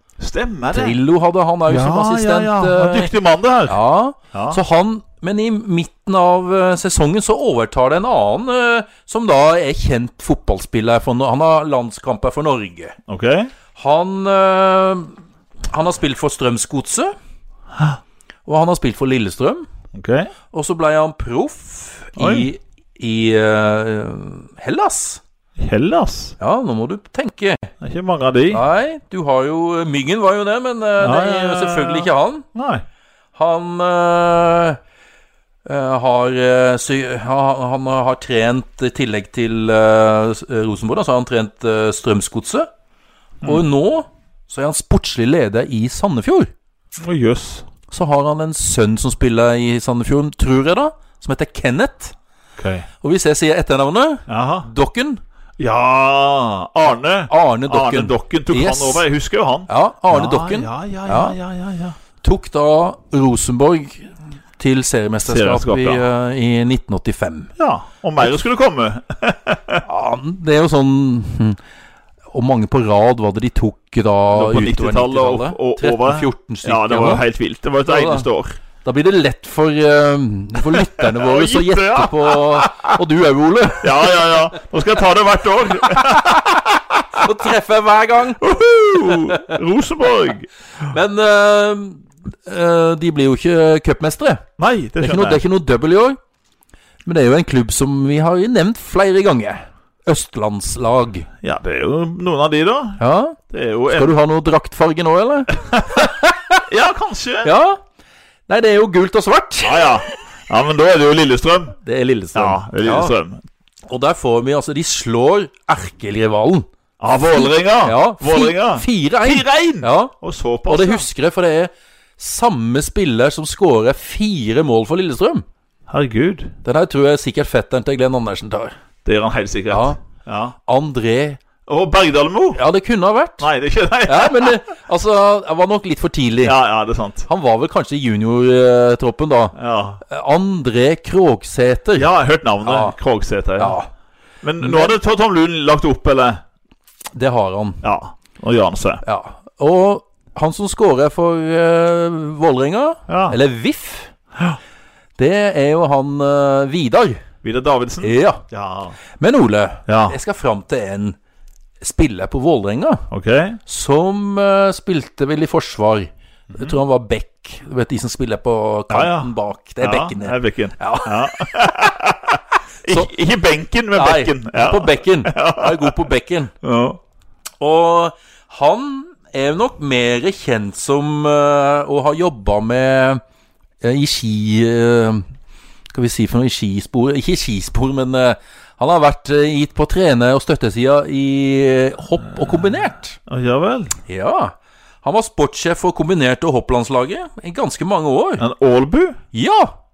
Stemmer det. Drillo hadde han òg som ja, assistent. ja. Han er eh, en Dyktig mann, det her. Ja, Ja. så han Men i midten av eh, sesongen så overtar det en annen eh, som da er kjent fotballspiller. For, no- han har landskamper for Norge. Ok. Han eh, Han har spilt for Strømsgodset. Og han har spilt for Lillestrøm. ok Og så ble han proff i, Oi. i eh, Hellas. Hellas. Ja, nå må du tenke. Det er ikke mange av de. Nei, du har jo Myggen var jo det, men eh, det Ja, ja, er ja, jo ja. selvfølgelig ikke han. Nei. Han øh, øh, har, øh, sy ha- han har trent i tillegg til øh, s- øh, Rosenborg, da, så har han trent øh, Strømsgodset. Mm. Og nå så er han sportslig leder i Sandefjord. Å, jøss. Så har han en sønn som spiller i Sandefjord, tror jeg da, som heter Kenneth. Ok. Og hvis jeg sier etternavnet Jaha. Dokken. Ja Arne. Arne Dokken. Arne Dokken tok Yes. han over. Jeg husker jo han. Ja, Arne Dokken Ja, ja, Ja. ja, ja, ja, ja. tok da Rosenborg til seriemesterskap Seriemesterskap, i, ja. øh, i 1985. ja. Og mer skulle komme. Ja, det er jo sånn hm, Og mange på rad var det de tok da Nå på utover 90-tallet og- 90-tallet? og- over. 13-14 stykker. Ja, det var jo da. helt vilt. Det var et Ja, da. eneste år. Da blir det lett for, eh, for lytterne våre å Gitte, gjette ja. på Og du òg, Ole. Ja, ja, ja. Nå skal jeg ta det hvert år. Nå treffer jeg hver gang. Uhu! Rosenborg. Men eh, eh, de blir jo ikke cupmestere. Nei, det Det, er ikke noe- skjønner det er jeg. ikke noe double i år. Men det er jo en klubb som vi har nevnt flere ganger. Østlandslag. Ja, det er jo noen av de, da. Ja. Det er jo Skal du ha noe draktfarge nå, eller? Ja, kanskje. Ja. Ja? Nei, det er jo gult og svart. ja, ja. men da er det jo Lillestrøm. Det er Lillestrøm. Ja, det er Lillestrøm. Ja, og der får vi altså De slår erkerivalen. Ja, Vålerenga. Ja, fi- 4-1. Vålerenga. 4-1! Ja, Og og såpass. det ja. husker jeg, for det er samme spiller som skårer fire mål for Lillestrøm. Herregud. Den her tror jeg sikkert fetteren til Glenn Andersen tar. Det gjør han helt sikkert. Ja. Ja. André Og Bergdalmo. Ja, det kunne ha vært. Nei, det er ikke Nei. Ja, men det, altså Jeg var nok litt for tidlig. Ja, ja, det er sant. Han var vel kanskje i juniortroppen da. Ja, André Krogsæter. ja jeg har hørt navnet. Ja. Krogsæter. Ja. Ja, Men nå hadde Tom- Tom Lund lagt opp, eller? det har han. Ja. Og gjør han seg. Ja. Og han som skårer for eh, Vålerenga, Ja. eller VIF, det er jo han eh, Vidar. Vidar Davidsen. Ja. Ja. Men Ole, Ja, jeg skal fram til en spiller på Vålerenga OK. som eh, spilte vel i forsvar. Jeg tror han var back. Du vet de som spiller på kanten Ja, ja. bak. Det er ja, bekkene. er bekken. Ja. Ikke, ikke benken, men Nei, bekken. Ja. På bekken. Jeg er god på bekken. Ja. Og han er nok mer kjent som eh, å ha jobba med eh, i ski eh, Skal vi si for noe i skispor Ikke i skispor, men eh, han har vært eh, i- på trene- og støttesida i eh, hopp og kombinert. Å, ja vel. Ja. Han var sportssjef for kombinert- og hopplandslaget i ganske mange år. En Aalbu? Ja!